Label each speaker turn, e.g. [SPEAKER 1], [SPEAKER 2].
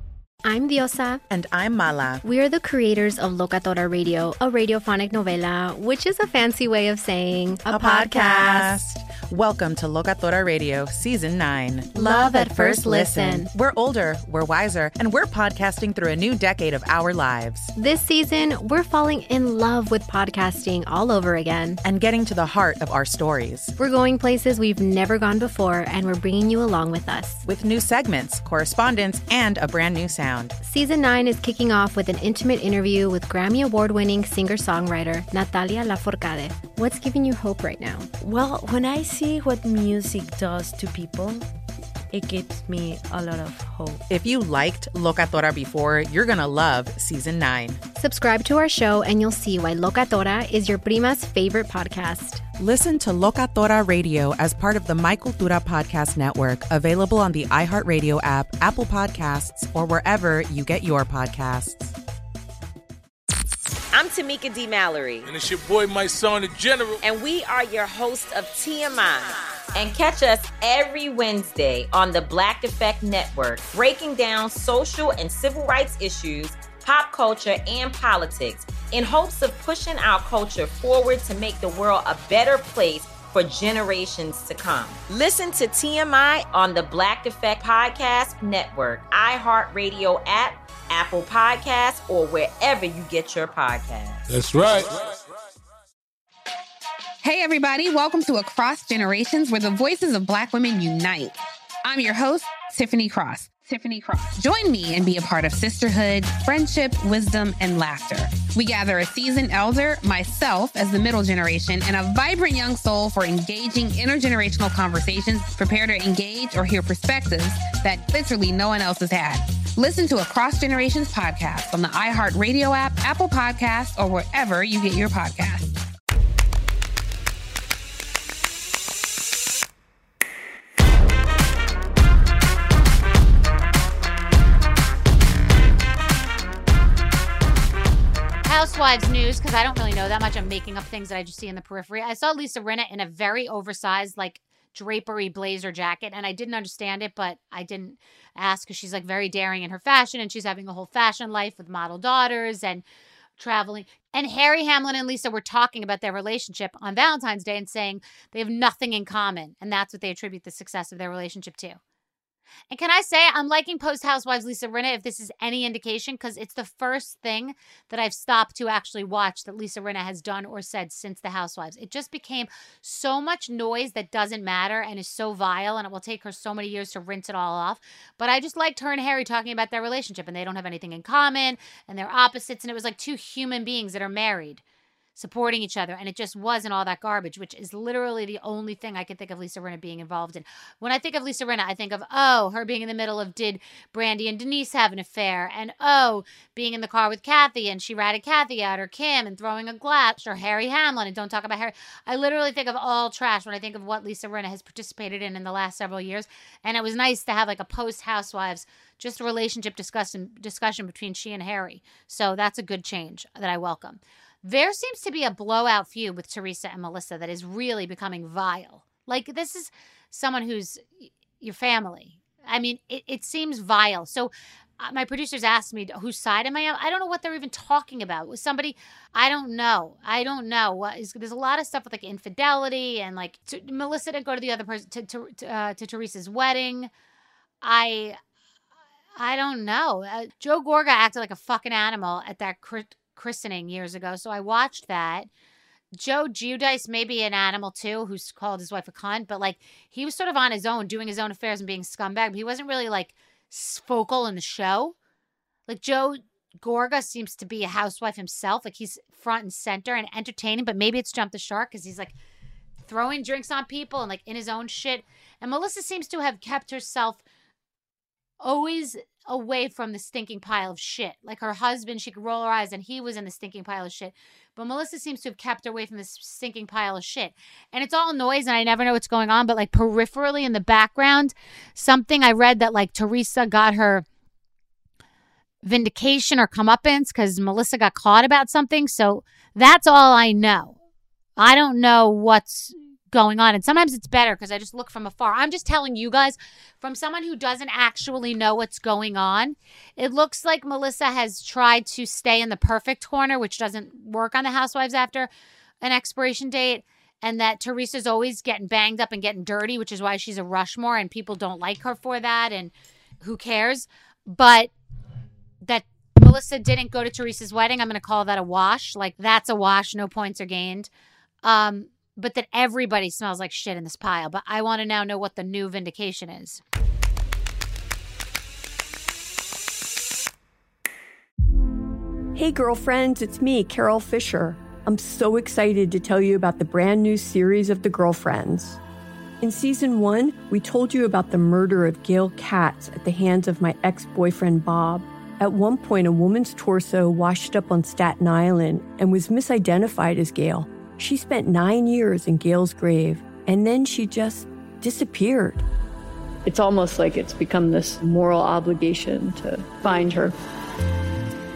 [SPEAKER 1] I'm Diosa.
[SPEAKER 2] And I'm Mala.
[SPEAKER 1] We are the creators of Locatora Radio, a radiophonic novela, which is a fancy way of saying
[SPEAKER 2] a, a podcast. podcast. Welcome to Locatora Radio, Season 9.
[SPEAKER 1] Love at First Listen.
[SPEAKER 2] We're older, we're wiser, and we're podcasting through a new decade of our lives.
[SPEAKER 1] This season, we're falling in love with podcasting all over again.
[SPEAKER 2] And getting to the heart of our stories.
[SPEAKER 1] We're going places we've never gone before, and we're bringing you along with us.
[SPEAKER 2] With new segments, correspondence, and a brand new sound.
[SPEAKER 1] Season 9 is kicking off with an intimate interview with Grammy Award winning singer songwriter Natalia Lafourcade. What's giving you hope right now?
[SPEAKER 3] Well, when I see see what music does to people, it gives me a lot of hope.
[SPEAKER 2] If you liked Locatora before, you're going to love season nine.
[SPEAKER 1] Subscribe to our show and you'll see why Locatora is your prima's favorite podcast.
[SPEAKER 2] Listen to Locatora Radio as part of the My Cultura Podcast Network, available on the iHeartRadio app, Apple Podcasts, or wherever you get your podcasts.
[SPEAKER 4] I'm Tamika D. Mallory.
[SPEAKER 5] And it's your boy, my son, the General.
[SPEAKER 4] And we are your hosts of TMI. And catch us every Wednesday on the Black Effect Network, breaking down social and civil rights issues, pop culture, and politics in hopes of pushing our culture forward to make the world a better place for generations to come. Listen to TMI on the Black Effect Podcast Network, iHeartRadio app, Apple Podcasts, or wherever you get your podcasts.
[SPEAKER 5] That's right.
[SPEAKER 6] Hey, everybody, welcome to Across Generations, where the voices of Black women unite. I'm your host, Tiffany Cross. Tiffany Cross. Join me and be a part of sisterhood, friendship, wisdom, and laughter. We gather a seasoned elder, myself as the middle generation, and a vibrant young soul for engaging intergenerational conversations, prepare to engage or hear perspectives that literally no one else has had. Listen to Across Generations podcast on the iHeartRadio app, Apple Podcasts, or wherever you get your podcasts.
[SPEAKER 7] Housewives news because I don't really know that much. I'm making up things that I just see in the periphery. I saw Lisa Rinna in a very oversized, like drapery blazer jacket, and I didn't understand it, but I didn't ask because she's like very daring in her fashion, and she's having a whole fashion life with model daughters and traveling. And Harry Hamlin and Lisa were talking about their relationship on Valentine's Day and saying they have nothing in common, and that's what they attribute the success of their relationship to. And can I say I'm liking Post Housewives Lisa Rinna if this is any indication because it's the first thing that I've stopped to actually watch that Lisa Rinna has done or said since the Housewives. It just became so much noise that doesn't matter and is so vile and it will take her so many years to rinse it all off. But I just liked her and Harry talking about their relationship and they don't have anything in common and they're opposites and it was like two human beings that are married supporting each other. And it just wasn't all that garbage, which is literally the only thing I can think of Lisa Rinna being involved in. When I think of Lisa Rinna, I think of, oh, her being in the middle of did Brandi and Denise have an affair? And oh, being in the car with Kathy and she ratted Kathy out or Kim and throwing a glass or Harry Hamlin and don't talk about Harry. I literally think of all trash when I think of what Lisa Rinna has participated in in the last several years. And it was nice to have like a post Housewives just a relationship discussion discussion between she and Harry. So that's a good change that I welcome. There seems to be a blowout feud with Teresa and Melissa that is really becoming vile. Like, this is someone who's your family. I mean, it, it seems vile. So, uh, my producers asked me whose side am I on. I don't know what they're even talking about. With somebody, I don't know. I don't know. What is, there's a lot of stuff with like infidelity and like to, Melissa didn't go to the other person to to, uh, to Teresa's wedding. I I don't know. Uh, Joe Gorga acted like a fucking animal at that christening years ago. So I watched that. Joe Giudice may be an animal too, who's called his wife a cunt, but like he was sort of on his own, doing his own affairs and being scumbag. But he wasn't really like focal in the show. Like Joe Gorga seems to be a housewife himself. Like he's front and center and entertaining, but maybe it's jumped the shark because he's like throwing drinks on people and like in his own shit. And Melissa seems to have kept herself always away from the stinking pile of shit. Like her husband, she could roll her eyes and he was in the stinking pile of shit. But Melissa seems to have kept her away from this stinking pile of shit. And it's all noise and I never know what's going on. But like peripherally in the background, something I read that like Teresa got her vindication or comeuppance because Melissa got caught about something. So that's all I know. I don't know what's going on. And sometimes it's better because I just look from afar. I'm just telling you guys, from someone who doesn't actually know what's going on, it looks like Melissa has tried to stay in the perfect corner, which doesn't work on the Housewives after an expiration date. And that Teresa's always getting banged up and getting dirty, which is why she's a Rushmore and people don't like her for that. And who cares? But that Melissa didn't go to Teresa's wedding, I'm going to call that a wash. Like, that's a wash. No points are gained. Um, but that everybody smells like shit in this pile. But I want to now know what the new vindication is.
[SPEAKER 8] Hey, girlfriends, it's me, Carole Fisher. I'm so excited to tell you about the brand new series of The Girlfriends. In season one, we told you about the murder of Gail Katz at the hands of my ex boyfriend, Bob. At one point, a woman's torso washed up on Staten Island and was misidentified as Gail. She spent nine years in Gail's grave, and then she just disappeared.
[SPEAKER 9] It's almost like it's become this moral obligation to find her.